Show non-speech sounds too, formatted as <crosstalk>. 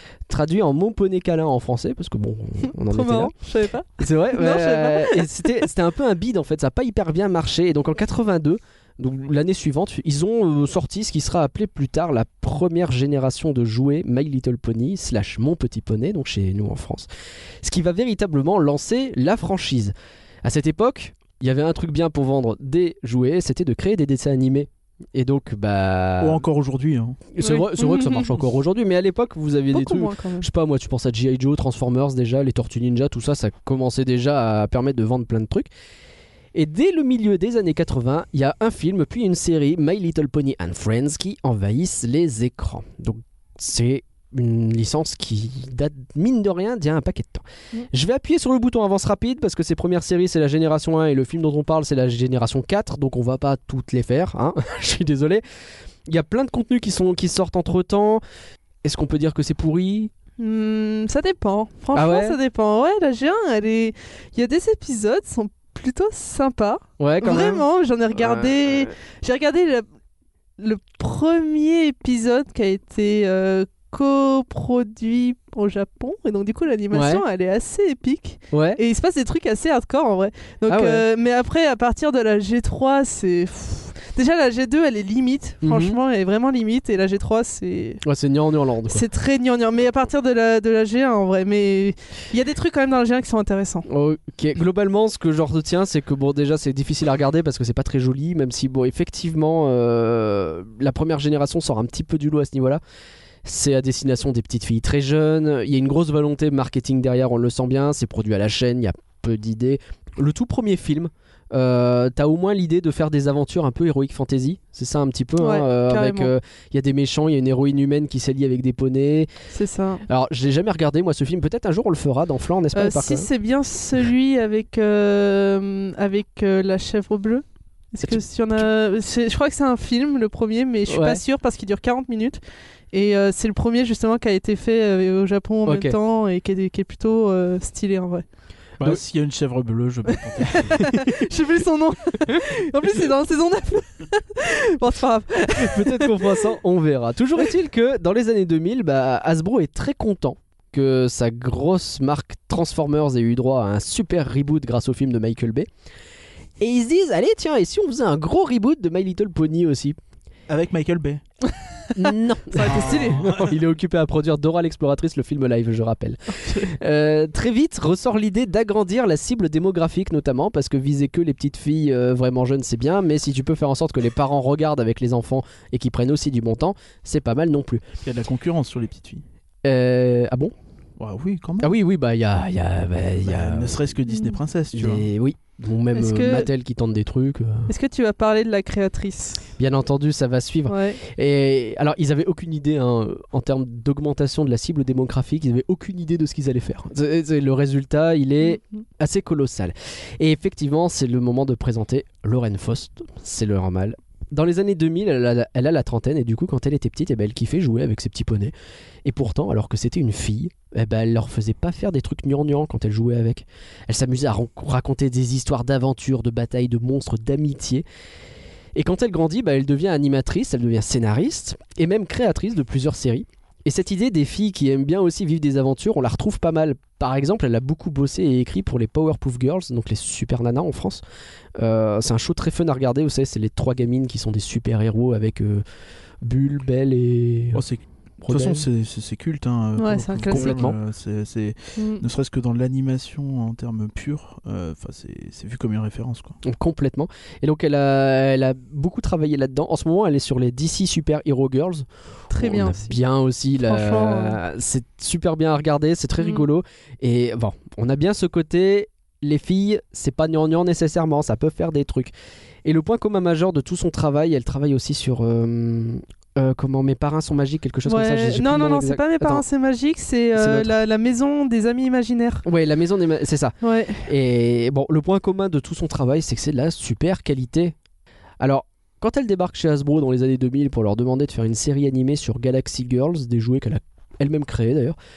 traduit en Mon Poney câlin en français parce que bon, on en <laughs> Trop était là. marrant, je savais pas. C'est vrai. <laughs> Non, ouais, je savais et c'était c'était un peu un bide en fait, ça n'a pas hyper bien marché et donc en 82 donc l'année suivante, ils ont euh, sorti ce qui sera appelé plus tard la première génération de jouets My Little Pony slash Mon Petit Poney, donc chez nous en France, ce qui va véritablement lancer la franchise. À cette époque, il y avait un truc bien pour vendre des jouets, c'était de créer des dessins animés. Et donc, bah, Ou encore aujourd'hui. hein. c'est Oui. vrai, c'est vrai que ça marche encore aujourd'hui, mais à l'époque, vous aviez des Beaucoup trucs. moins quand même. Je sais pas, moi, tu penses à G.I. Joe, Transformers déjà, les Tortues Ninja, tout ça, ça commençait déjà à permettre de vendre plein de trucs. Et dès le milieu des années 80, il y a un film, puis une série, My Little Pony and Friends, qui envahissent les écrans. Donc, c'est une licence qui date, mine de rien, d'il y a un paquet de temps. Mm. Je vais appuyer sur le bouton avance rapide, parce que ces premières séries, c'est la génération 1, et le film dont on parle, c'est la génération 4, donc on va pas toutes les faire, hein. <laughs> je suis désolé. Il y a plein de contenus qui, sont, qui sortent entre-temps. Est-ce qu'on peut dire que c'est pourri Hmm, ça dépend. Franchement, Ah ouais ça dépend. Ouais, la G1, elle est. Il y a des épisodes qui sont plutôt sympas. Ouais, Ah, quand même. Vraiment, j'en ai regardé. J'ai regardé la- le premier épisode qui a été euh, coproduit au Japon. Et donc, du coup, l'animation, elle est assez épique. Ouais. Et il se passe des trucs assez hardcore en vrai. Donc, Ah ouais. euh, mais après, à partir de la G3, c'est. pff, Déjà, la G2, elle est limite. Mhm. Franchement, elle est vraiment limite. Et la G3, c'est. Ouais, c'est né en Irlande. quoi. C'est très gnangnan, mais à partir de la, de la G1 en vrai. Mais il y a des trucs quand même dans la G1 qui sont intéressants. Ok. Globalement, ce que j'en retiens, c'est que bon, déjà, c'est difficile à regarder parce que c'est pas très joli, même si bon, effectivement, euh, la première génération sort un petit peu du lot à ce niveau-là. C'est à destination des petites filles très jeunes. Il y a une grosse volonté marketing derrière, on le sent bien. C'est produit à la chaîne, il y a peu d'idées. Le tout premier film, euh, t'as au moins l'idée de faire des aventures un peu héroïque fantasy. C'est ça un petit peu. Ouais, hein, euh, avec, carrément. euh, il y a des méchants, il y a une héroïne humaine qui s'allie avec des poneys. C'est ça. Alors, je l'ai jamais regardé, moi, ce film. Peut-être un jour on le fera dans Flan, n'est-ce pas Euh, ou par si quoi c'est bien celui avec, euh, avec euh, la chèvre bleue. Est-ce Ah, tu- que si on a... c'est- Je crois que c'est un film, le premier, mais je suis Ouais. pas sûre parce qu'il dure 40 minutes. Et euh, c'est le premier justement qui a été fait euh, au Japon en Ok. même temps et qui est, qui est plutôt euh, stylé en vrai. <laughs> Bah, Donc- S'il y a une chèvre bleue, je peux tenter. Je sais plus <laughs> son nom. en plus, c'est dans la saison 9. <laughs> bon, c'est pas grave. <laughs> Peut-être qu'en fera ça, on verra. Toujours est-il que dans les années 2000, bah, Hasbro est très content que sa grosse marque Transformers ait eu droit à un super reboot grâce au film de Michael Bay. Et ils se disent, allez, tiens, et si on faisait un gros reboot de My Little Pony aussi <laughs> Avec Michael Bay. Non Ça aurait été stylé. Non, Ah. il est occupé à produire Dora l'exploratrice, le film live, je <laughs> rappelle. Euh, très vite ressort l'idée d'agrandir la cible démographique, notamment parce que viser que les petites filles euh, vraiment jeunes, c'est bien, mais si tu peux faire en sorte que les parents regardent avec les enfants et qu'ils prennent aussi du bon temps, c'est pas mal non plus. Il y a de la concurrence sur les petites filles. Euh, ah bon Ouais, oui, quand même. Ah oui, oui, bah il y a, il y a, bah, il y a- Bah, ne serait-ce que Disney Princess, tu vois. les- oui. Ou même Est-ce euh, que- Mattel qui tente des trucs. euh. Est-ce que tu vas parler de la créatrice Bien entendu, ça va suivre. Ouais. Et alors, ils avaient aucune idée hein, en termes d'augmentation de la cible démographique. Ils avaient aucune idée de ce qu'ils allaient faire. C'est- c'est- le résultat, il est assez colossal. Et effectivement, c'est le moment de présenter Lauren Faust. C'est le normal. Dans les années 2000, elle a, elle a la trentaine et du coup, quand elle était petite, eh ben, elle kiffait jouer avec ses petits poneys. Et pourtant, alors que c'était une fille, eh ben, elle leur faisait pas faire des trucs gnangnans quand elle jouait avec. Elle s'amusait à ran- raconter des histoires d'aventures, de batailles, de monstres, d'amitié. Et quand elle grandit, bah, elle devient animatrice, elle devient scénariste et même créatrice de plusieurs séries. Et cette idée des filles qui aiment bien aussi vivre des aventures, on la retrouve pas mal. Par exemple, elle a beaucoup bossé et écrit pour les Powerpuff Girls, donc les super nanas en France. Euh, c'est un show très fun à regarder, vous savez, c'est les trois gamines qui sont des super-héros avec euh, Bulle, Belle et... Oh, c'est- de toute façon, c'est- c'est c'est culte. Hein, Ouais, euh, c'est un Powerpuff classique. Girl, euh, c'est- c'est- Mm. Ne serait-ce que dans l'animation en termes purs, euh, 'fin, c'est c'est vu comme une référence. Quoi. Donc, complètement. Et donc elle a, elle a beaucoup travaillé là-dedans. En ce moment, elle est sur les DC Super Hero Girls. Très On bien a aussi. Bien aussi. la- Franchement, euh, C'est super bien à regarder, c'est très Mm. rigolo. Et bon, on a bien ce côté. Les filles, c'est pas gnangnan nécessairement, ça peut faire des trucs. Et le point commun majeur de tout son travail, elle travaille aussi sur. euh, euh, comment mes parrains sont magiques, quelque chose comme ça. Ouais, j'ai- j'ai plus non, le non, nom non, c'est exact. pas mes parents, Attends. c'est magique, c'est C'est euh, l'autre. la, la maison des amis imaginaires. Ouais, la maison des. ma- C'est ça. Ouais. Et bon, le point commun de tout son travail, c'est que c'est de la super qualité. Alors, quand elle débarque chez Hasbro dans les années 2000 pour leur demander de faire une série animée sur Galaxy Girls, des jouets qu'elle a elle-même créés d'ailleurs,